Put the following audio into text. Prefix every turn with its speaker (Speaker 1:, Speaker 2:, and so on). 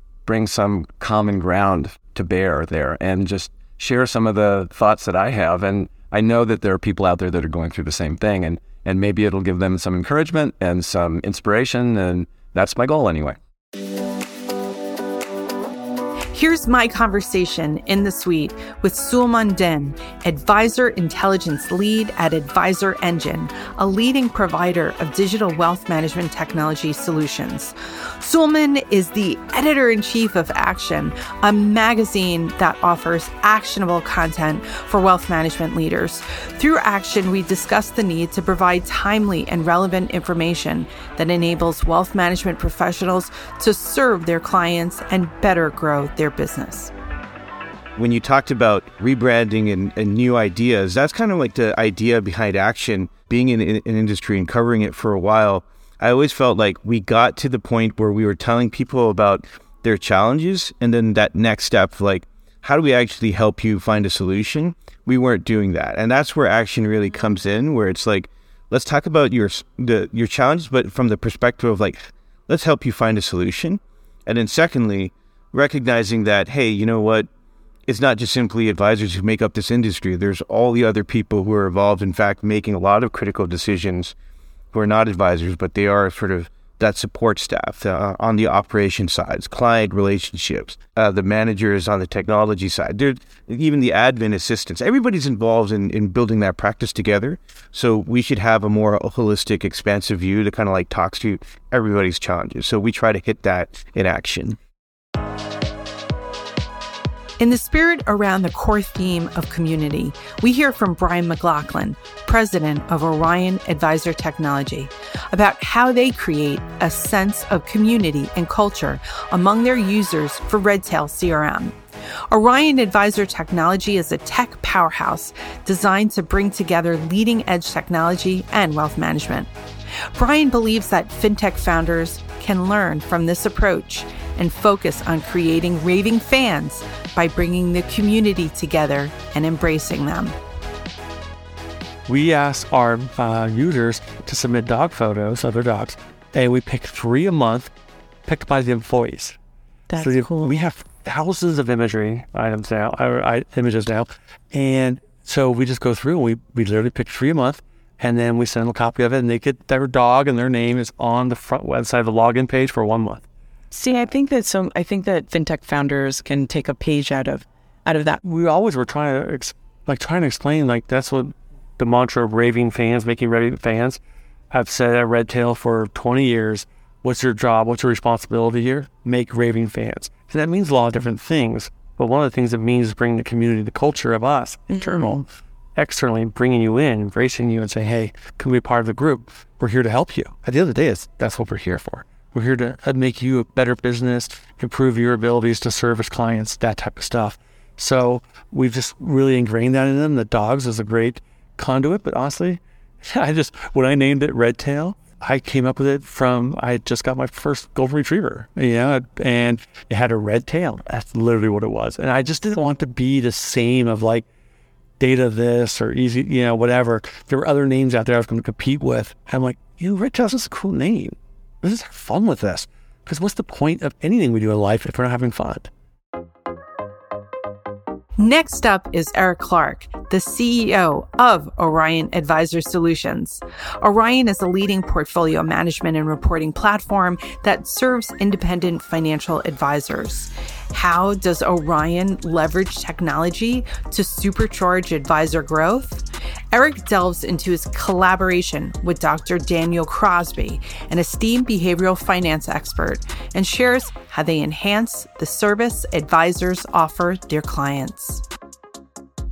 Speaker 1: bring some common ground to bear there and just share some of the thoughts that I have. And I know that there are people out there that are going through the same thing. And, and maybe it'll give them some encouragement and some inspiration. And that's my goal anyway.
Speaker 2: Here's my conversation in the suite with Suleman Din, Advisor Intelligence Lead at Advisor Engine, a leading provider of digital wealth management technology solutions. Suleman is the editor in chief of Action, a magazine that offers actionable content for wealth management leaders. Through Action, we discuss the need to provide timely and relevant information that enables wealth management professionals to serve their clients and better grow their business.
Speaker 3: When you talked about rebranding and, and new ideas, that's kind of like the idea behind action. Being in, in an industry and covering it for a while, I always felt like we got to the point where we were telling people about their challenges, and then that next step, like how do we actually help you find a solution? We weren't doing that, and that's where action really comes in. Where it's like, let's talk about your the your challenges, but from the perspective of like, let's help you find a solution, and then secondly, recognizing that, hey, you know what? It's not just simply advisors who make up this industry. There's all the other people who are involved, in fact, making a lot of critical decisions who are not advisors, but they are sort of that support staff uh, on the operation sides, client relationships, uh, the managers on the technology side, They're, even the admin assistants. Everybody's involved in, in building that practice together. So we should have a more holistic, expansive view that kind of like talks to everybody's challenges. So we try to hit that in action.
Speaker 2: In the spirit around the core theme of community, we hear from Brian McLaughlin, president of Orion Advisor Technology, about how they create a sense of community and culture among their users for Redtail CRM. Orion Advisor Technology is a tech powerhouse designed to bring together leading edge technology and wealth management. Brian believes that fintech founders can learn from this approach and focus on creating raving fans by bringing the community together and embracing them.
Speaker 4: We ask our uh, users to submit dog photos of their dogs, and we pick three a month picked by the employees.
Speaker 2: That's
Speaker 4: so
Speaker 2: cool.
Speaker 4: We have thousands of imagery items now, or I, images now, and so we just go through and we, we literally pick three a month, and then we send them a copy of it, and they get their dog and their name is on the front website of the login page for one month.
Speaker 5: See, I think that some. I think that fintech founders can take a page out of out of that.
Speaker 4: We always were trying to ex- like trying to explain like that's what the mantra of raving fans, making raving fans. I've said at Redtail for 20 years. What's your job? What's your responsibility here? Make raving fans. And that means a lot of different things. But one of the things it means is bringing the community, the culture of us, mm-hmm. internal, externally, bringing you in, embracing you, and saying, "Hey, can we be part of the group? We're here to help you." At the end of the day, that's what we're here for. We're here to uh, make you a better business, improve your abilities to service clients, that type of stuff. So we've just really ingrained that in them. The dogs is a great conduit, but honestly, I just when I named it Redtail, I came up with it from I just got my first golden retriever, you know, and it had a red tail. That's literally what it was, and I just didn't want to be the same of like data this or easy, you know, whatever. There were other names out there I was going to compete with. I'm like, you know, Redtail's is a cool name let's have fun with this. Because what's the point of anything we do in life if we're not having fun?
Speaker 2: Next up is Eric Clarke, the CEO of Orion Advisor Solutions. Orion is a leading portfolio management and reporting platform that serves independent financial advisors. How does Orion leverage technology to supercharge advisor growth? Eric delves into his collaboration with Dr. Daniel Crosby, an esteemed behavioral finance expert, and shares how they enhance the service advisors offer their clients.